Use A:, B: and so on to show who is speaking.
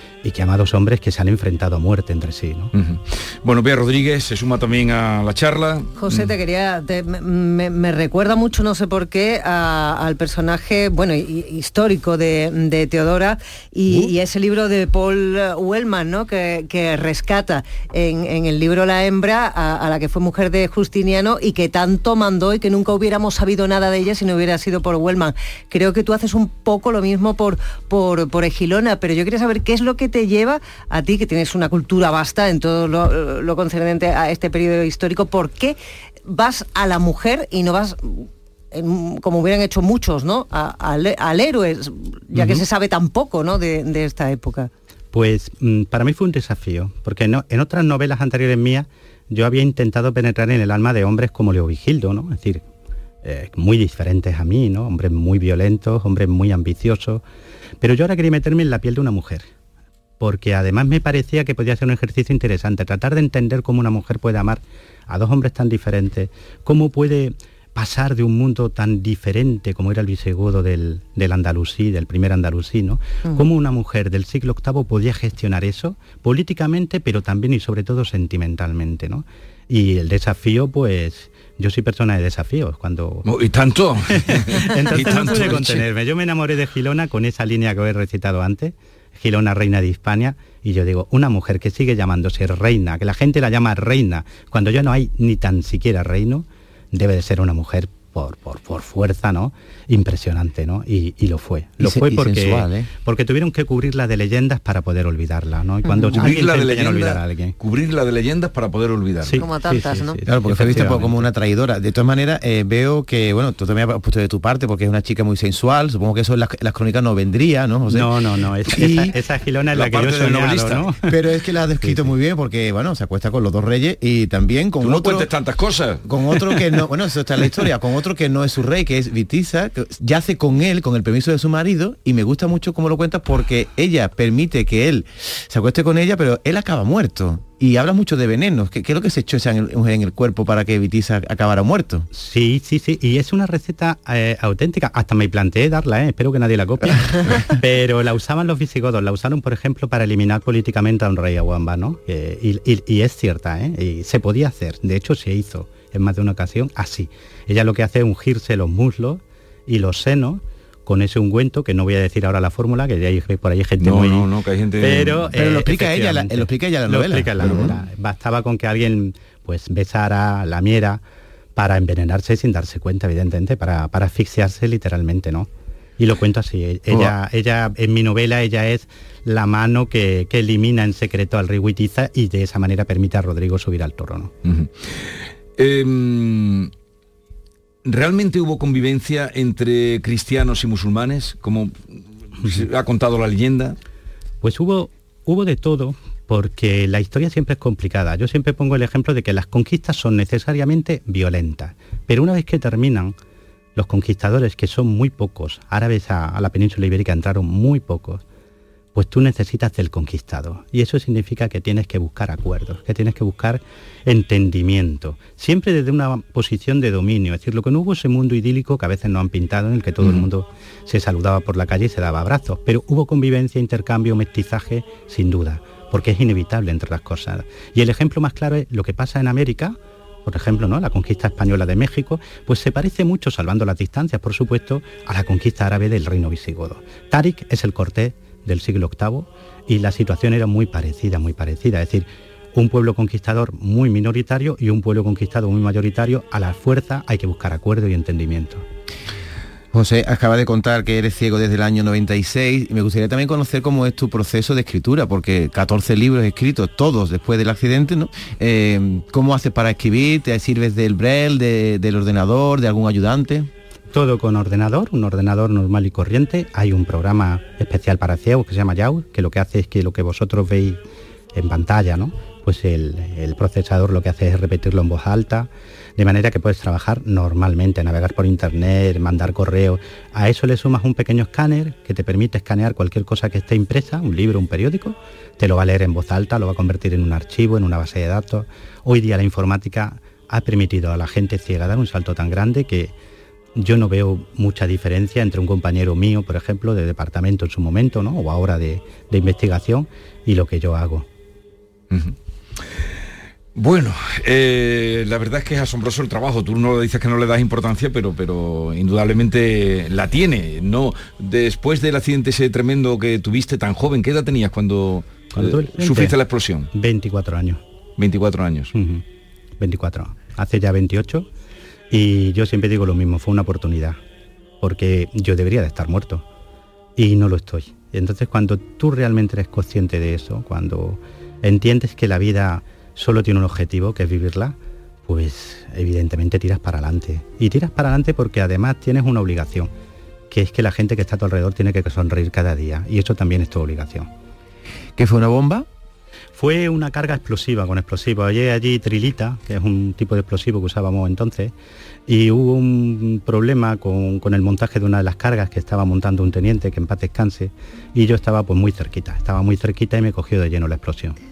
A: y que amados hombres que se han enfrentado a muerte entre sí. ¿no?
B: Bueno, Bea Rodríguez se suma también a la charla.
C: José, te quería, me, recuerda mucho, no sé por qué, al personaje, bueno, histórico de, Teodora uh. y, ese libro de Paul Wellman, ¿no? Que, rescata en, el libro La hembra a, la que fue mujer de Justiniano y que tanto mandó y que nunca hubiéramos sabido nada de ella si no hubiera sido por Wellman. Creo que tú haces un poco lo mismo por, por, por Egilona, pero yo quería saber qué es lo que te te lleva a ti, que tienes una cultura vasta en todo lo, concernente a este periodo histórico, por qué vas a la mujer y no vas como hubieran hecho muchos, ¿no? al, héroe, ya que se sabe tan poco, ¿no? De, esta época.
A: Pues mm, para mí fue un desafío, porque no, en otras novelas anteriores mías yo había intentado penetrar en el alma de hombres como Leo Vigildo, ¿no? Es decir, eh, muy diferentes a mí, ¿no? Hombres muy violentos, hombres muy ambiciosos. Pero yo ahora quería meterme en la piel de una mujer porque además me parecía que podía ser un ejercicio interesante, tratar de entender cómo una mujer puede amar a dos hombres tan diferentes, cómo puede pasar de un mundo tan diferente como era el visigodo del, andalusí, del primer andalusí, ¿no? Cómo una mujer del siglo VIII podía gestionar eso políticamente, pero también y sobre todo sentimentalmente, ¿no? Y el desafío, pues, yo soy persona de desafíos cuando
B: oh, y tanto
A: entonces no pude contenerme yo me enamoré de Gilona con esa línea que he recitado antes Gilona, reina de Hispania, y yo digo, una mujer que sigue llamándose reina, que la gente la llama reina, cuando ya no hay ni tan siquiera reino, debe de ser una mujer por, por, por fuerza, ¿no? impresionante, ¿no? Y, lo fue. Lo fue porque, ¿eh? porque tuvieron que cubrirla de leyendas para poder olvidarla, ¿no? Y cuando
B: cubrirla de leyendas, a alguien. Cubrirla de leyendas para poder olvidarla.
C: Sí, como tantas, ¿no?
D: Claro, porque fue vista como una traidora. De todas maneras, eh, veo que, bueno, tú también has puesto de tu parte porque es una chica muy sensual, supongo que eso en las, crónicas no vendría, ¿no?
A: no, no, no, esa, gilona es la, que yo soy ¿no?
D: Pero es que la has descrito muy bien porque, bueno, se acuesta con los dos reyes y también con
B: no
D: otro...
B: cuentes tantas cosas.
D: Con otro que no, bueno, eso está en la historia, con otro que no es su rey, que es Vitiza, que yace con él, con el permiso de su marido, y me gusta mucho cómo lo cuentas porque ella permite que él se acueste con ella, pero él acaba muerto. Y habla mucho de venenos. ¿Qué, es lo que se echó esa mujer en el cuerpo para que Vitiza acabara muerto?
A: Sí, sí, sí. Y es una receta eh, auténtica. Hasta me planteé darla, ¿eh? espero que nadie la copie. pero la usaban los visigodos. La usaron, por ejemplo, para eliminar políticamente a un rey aguamba, ¿no? y, y, es cierta, ¿eh? Y se podía hacer. De hecho, se hizo en más de una ocasión así. Ella lo que hace es ungirse los muslos y los senos con ese ungüento, que no voy a decir ahora la fórmula, que hay por ahí gente
B: no,
A: muy...
B: No, no, que hay gente...
A: Pero,
D: pero lo, explica ella, lo explica ella la novela.
A: Lo explica la novela. Bastaba con que alguien pues besara, lamiera, para envenenarse sin darse cuenta, evidentemente, para, para asfixiarse literalmente, ¿no? Y lo cuento así. E-, ella, ella, en mi novela, ella es la mano que, elimina en secreto al rey Huitiza y de esa manera permite a Rodrigo subir al toro, ¿no?
B: ¿Realmente hubo convivencia entre cristianos y musulmanes, como ha contado la leyenda?
A: Pues hubo, hubo de todo, porque la historia siempre es complicada. Yo siempre pongo el ejemplo de que las conquistas son necesariamente violentas, pero una vez que terminan, los conquistadores, que son muy pocos, árabes a la península ibérica entraron muy pocos, pues tú necesitas del conquistado. Y eso significa que tienes que buscar acuerdos, que tienes que buscar entendimiento, siempre desde una posición de dominio. Es decir, lo que no hubo ese mundo idílico que a veces no han pintado, en el que todo el mundo se saludaba por la calle y se daba abrazos, pero hubo convivencia, intercambio, mestizaje, sin duda, porque es inevitable entre las cosas. Y el ejemplo más claro es lo que pasa en América, por ejemplo, ¿no? la conquista española de México, pues se parece mucho, salvando las distancias, por supuesto, a la conquista árabe del reino visigodo. Tarik es el cortés del siglo VIII y la situación era muy parecida, muy parecida. Es decir, un pueblo conquistador muy minoritario y un pueblo conquistado muy mayoritario, a la fuerza hay que buscar acuerdo y entendimiento.
D: José, acaba de contar que eres ciego desde el año 96 y me gustaría también conocer cómo es tu proceso de escritura, porque 14 libros escritos, todos después del accidente, ¿no? Eh, ¿Cómo haces para escribir? ¿Te sirves del Braille, del ordenador, de algún ayudante?
A: Todo con ordenador, un ordenador normal y corriente. Hay un programa especial para ciegos que se llama YAU, que lo que hace es que lo que vosotros veis en pantalla, ¿no? pues el, procesador lo que hace es repetirlo en voz alta, de manera que puedes trabajar normalmente, navegar por internet, mandar correo. A eso le sumas un pequeño escáner que te permite escanear cualquier cosa que esté impresa, un libro, un periódico, te lo va a leer en voz alta, lo va a convertir en un archivo, en una base de datos. Hoy día la informática ha permitido a la gente ciega dar un salto tan grande que yo no veo mucha diferencia entre un compañero mío, por ejemplo, de departamento en su momento, ¿no? o ahora de, investigación, y lo que yo hago.
B: Bueno, eh, la verdad es que es asombroso el trabajo. Tú no dices que no le das importancia, pero, pero indudablemente la tiene. No, después del accidente ese tremendo que tuviste tan joven, ¿qué edad tenías cuando, eh, sufriste la explosión?
A: 24 años.
B: 24 años.
A: 24. Hace ya 28 y yo siempre digo lo mismo, fue una oportunidad, porque yo debería de estar muerto y no lo estoy. Entonces cuando tú realmente eres consciente de eso, cuando entiendes que la vida solo tiene un objetivo, que es vivirla, pues evidentemente tiras para adelante. Y tiras para adelante porque además tienes una obligación, que es que la gente que está a tu alrededor tiene que sonreír cada día. Y eso también es tu obligación.
D: ¿Qué fue una bomba?
A: Fue una carga explosiva con explosivos. Oye, allí trilita, que es un tipo de explosivo que usábamos entonces, y hubo un problema con, el montaje de una de las cargas que estaba montando un teniente, que en paz descanse, y yo estaba pues muy cerquita, estaba muy cerquita y me cogió de lleno la explosión.